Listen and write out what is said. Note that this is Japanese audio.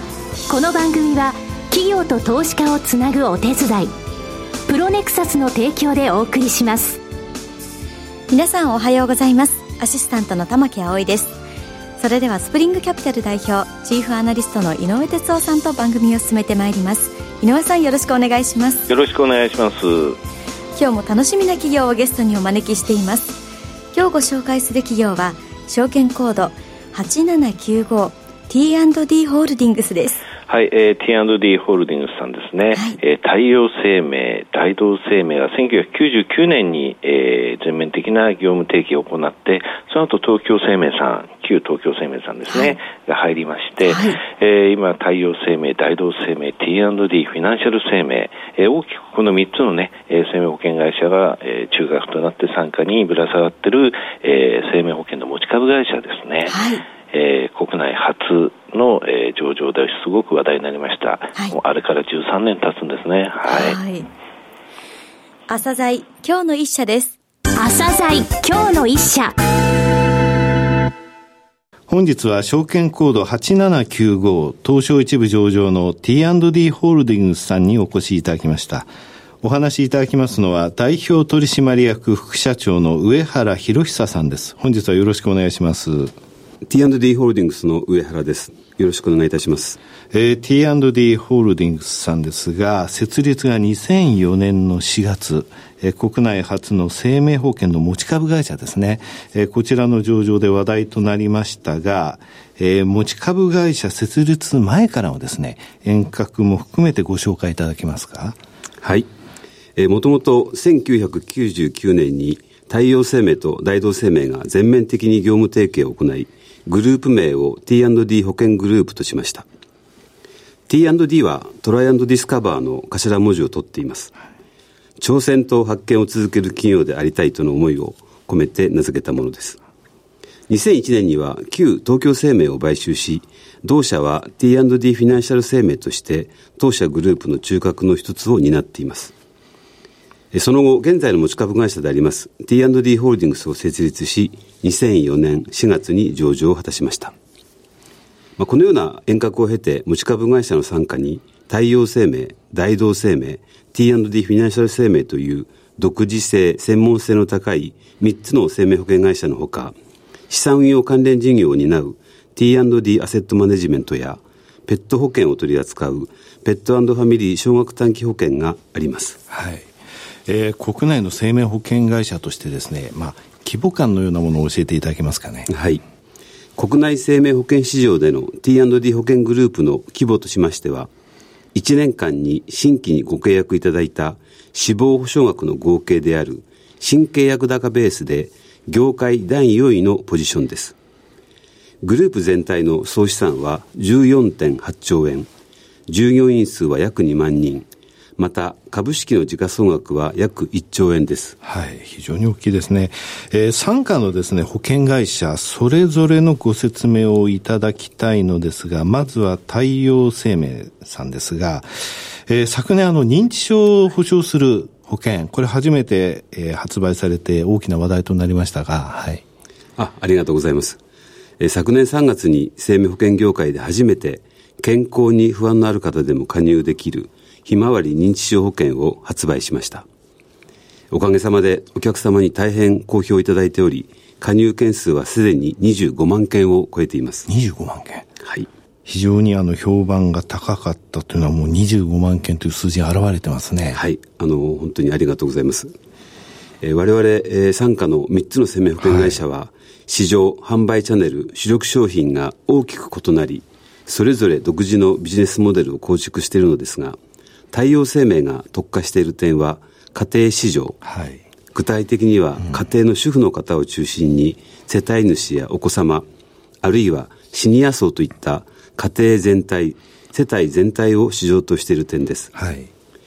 この番組は企業と投資家をつなぐお手伝いプロネクサスの提供でお送りします。皆さんおはようございます。アシスタントの玉木葵です。それではスプリングキャピタル代表チーフアナリストの井上哲夫さんと番組を進めてまいります。井上さんよろしくお願いします。よろしくお願いします。今日も楽しみな企業をゲストにお招きしています今日ご紹介する企業は証券コード 8795T&D ホールディングスです。はい、えー、T&D ホールディングスさんですね、はい、えー、太陽生命、大同生命が1999年に、えー、全面的な業務提携を行って、その後東京生命さん、旧東京生命さんですね、はい、が入りまして、はい、えー、今、太陽生命、大同生命、T&D、フィナンシャル生命、えー、大きくこの3つのね、えー、生命保険会社が、えー、中核となって参加にぶら下がっている、えー、生命保険の持ち株会社ですね。はいえー、国内初の、えー、上場ですごく話題になりました、はい、もうあれから13年経つんですね。はい、はい、朝鮮今日の一社です。朝鮮今日の一社。本日は証券コード8795東証一部上場の T&D ホールディングスさんにお越しいただきました。お話しいただきますのは代表取締役副社長の上原博久さんです。本日はよろしくお願いします。T&D ホールディングスの上原です。よろしくお願いいたします。えー、T&D ホールディングスさんですが、設立が2004年の4月、えー、国内初の生命保険の持ち株会社ですね、えー、こちらの上場で話題となりましたが、えー、持ち株会社設立前からのですね、遠隔も含めてご紹介いただけますか？はい。えー、もともと1999年に太陽生命と大同生命が全面的に業務提携を行い、グループ名を T&D 保険グループとしました。T&D はトライディスカバーの頭文字を取っています。挑戦と発見を続ける企業でありたいとの思いを込めて名付けたものです。2001年には旧東京生命を買収し、同社は T&D フィナンシャル生命として当社グループの中核の一つを担っています。その後、現在の持ち株会社であります T&D ホールディングスを設立し、2004年4月に上場を果たしました。まあ、このような遠隔を経て持ち株会社の傘下に太陽生命、大同生命、T&D フィナンシャル生命という独自性、専門性の高い3つの生命保険会社のほか、資産運用関連事業を担う T&D アセットマネジメントやペット保険を取り扱うペットファミリー少額短期保険があります。はい。えー、国内の生命保険会社としてですね、まあ、規模感のようなものを教えていただけますかね。はい。国内生命保険市場での T&D 保険グループの規模としましては、1年間に新規にご契約いただいた死亡保障額の合計である新契約高ベースで業界第4位のポジションです。グループ全体の総資産は14.8兆円、従業員数は約2万人、また株式の時価総額は約1兆円です。はい、非常に大きいですね。えー、傘下のですね、保険会社、それぞれのご説明をいただきたいのですが、まずは太陽生命さんですが、えー、昨年あの認知症を保障する保険、これ初めて、えー、発売されて大きな話題となりましたが、はい。あ、ありがとうございます。えー、昨年3月に生命保険業界で初めて健康に不安のある方でも加入できるひまわり認知症保険を発売しました。おかげさまでお客様に大変好評いただいており、加入件数はすでに25万件を超えています。25万件はい。非常にあの評判が高かったというのはもう25万件という数字に表れてますね。はい。あの、本当にありがとうございます。えー、我々、えー、傘下の3つの生命保険会社は、はい、市場、販売チャンネル、主力商品が大きく異なり、それぞれ独自のビジネスモデルを構築しているのですが、太陽生命が特化している点は家庭市場、はい、具体的には家庭の主婦の方を中心に世帯主やお子様あるいはシニア層といった家庭全体世帯全体を市場としている点です、はい、